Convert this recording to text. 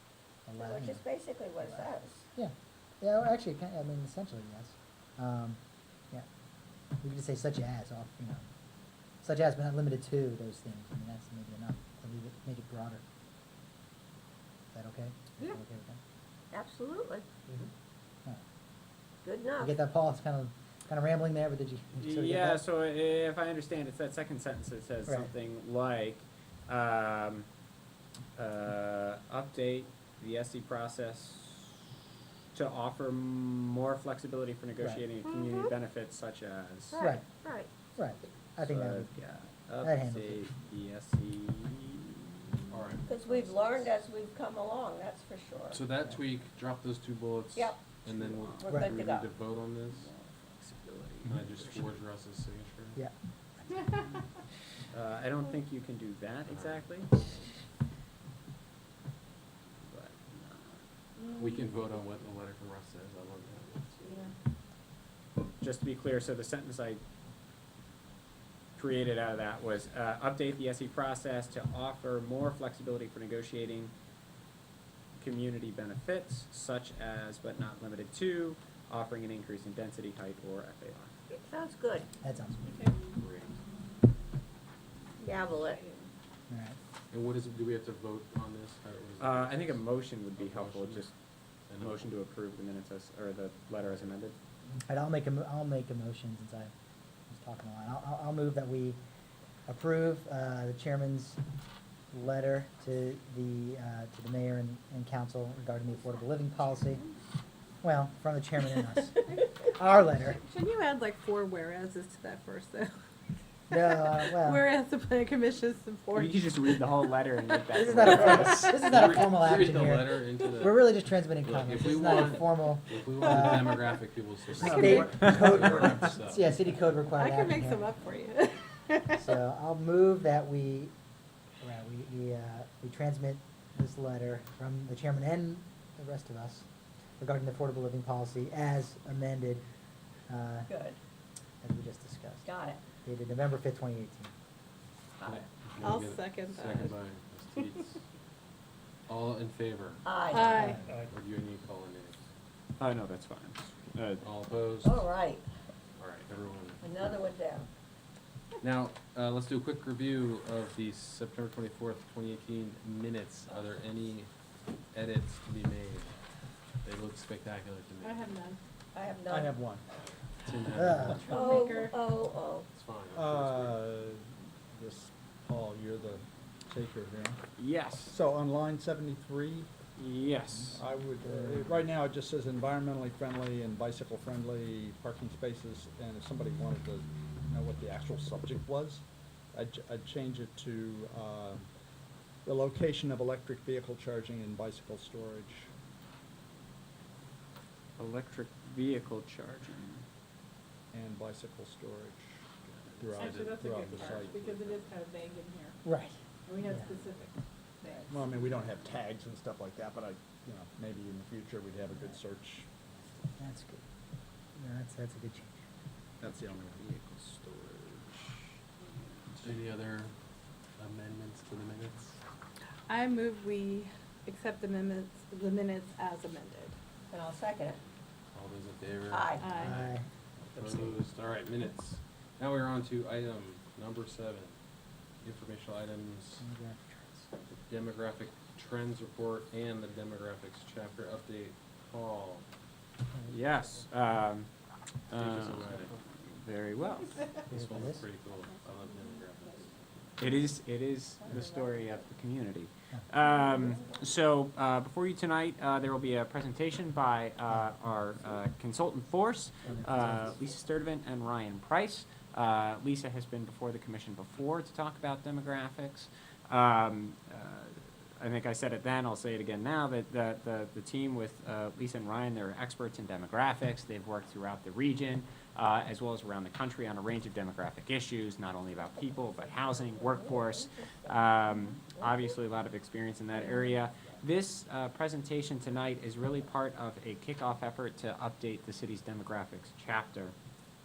allows. Which is basically what it Right. says. Yeah, yeah, well, actually, kind I mean, essentially, yes. Um, yeah, we could just say such as, off, you know, such as, but not limited to those things, I mean, that's maybe enough, to leave it, make it broader. Is that okay? Yeah. Okay with that? Absolutely, All right. good You enough. get that, Paul, it's kind of, kind of rambling there, but did you? did you sort of get Yeah, that? so i- if I understand, it's that second sentence that says Right. something like, um, uh, update the SE process to offer m- more flexibility for negotiating community Mhm. benefits such as. Right, right. Right, I think that would, So, yeah, that handles update it. the E SE. All right. Because we've learned as we've come along, that's for So sure. that tweak, drop those two bullets. Yep. And then we'll, We're do good we to need go. to vote on this? Flexibility. Can I just forge Russ's signature? yeah, Uh, I don't think you can do that exactly. But, uh, We can vote on what the letter from Russ says, I love that. just to be clear, so the sentence I created out of that was, uh, update the SE process to offer more flexibility for negotiating community benefits such as, but not limited to, offering an increase in density, height, or FAR. It sounds good. that sounds good, Great. Gavel it. all right. And what is, do we have to vote on this? How- what is it? Uh, I think a motion would be helpful, Motion. just And a a- motion to approve the minutes as, or the letter as amended. And I'll make a, mo- I'll make a motion since I was talking a lot. I'll- I'll, I'll move that we approve, uh, the chairman's letter to the, uh, to the mayor and, and council regarding the affordable living policy. Well, from the chairman and us. Our letter. Shouldn't you add like four whereases to that first though? No, uh, well, Whereas the planning commission supports. You could just read the whole letter and make that. this is not a, clear. formal- this is not a Read- formal Read action the here. letter into the. We're really just transmitting Look, comments. if This is we not a want- formal If we want the demographic, people will say. can state code, We're up to yeah, city code required I action can make here. some up for you. So I'll move that we, right, we, we, uh, we transmit this letter from the chairman and the rest of us regarding the affordable living policy as amended, uh, Good, as we just discussed. got it. Dated November fifth, twenty eighteen. Got it. I'll Can I get a second Second that. by Ms. Teets. All in favor? Aye. Aye. Or do you need to call a name? Oh, no, that's fine. Uh, All opposed? All Oh, right, All right, everyone. another one down. Now, uh, let's do a quick review of the September twenty-fourth, twenty eighteen minutes. Are there any edits to be made? They look spectacular to I me. have none. I have none. one. Tim had Uh, one. Oh, Troublemaker. oh, oh. It's fine. I'm sure Uh, This, Paul, you're the taker here. yes, So on line seventy-three, yes. I would, uh, it- right now, it just says environmentally friendly and bicycle-friendly parking spaces, and if somebody wanted to know what the actual subject was, I'd, ch- I'd change it to, uh, the location of electric vehicle charging and bicycle storage. Electric vehicle charging. and bicycle storage throughout, Actually, that's a throughout the good part, site. because it is kind of vague in here, Right. and we have Yeah. specific things. Well, I mean, we don't have tags and stuff like that, but I, you know, maybe in the future, we'd have a good search. That's good. No, that's, that's a good change. That's the only one. Vehicle storage. it's good. Any other amendments to the minutes? I move we accept the minutes, the minutes as amended. And I'll second it. All those in favor? Aye. Aye. Opposed, all right, minutes. Now we're on to item number seven, informational items, demographic trends report, and the demographics chapter update. Paul, Yes, um, Take us uh, away. very well. Here this it one's is. pretty cool, I love demographics. It is, it is the story of the community. Um, so, uh, before you tonight, uh, there will be a presentation by, uh, our uh, consultant force, uh, Lisa Sturdivant and Ryan Price. Uh, Lisa has been before the commission before to talk about demographics. Um, uh, I think I said it then, I'll say it again now, that, that the, the team with, uh, Lisa and Ryan, they're experts in demographics. They've worked throughout the region, uh, as well as around the country on a range of demographic issues, not only about people, but housing, workforce. Um, obviously, a lot of experience in that area. This uh, presentation tonight is really part of a kickoff effort to update the city's demographics chapter.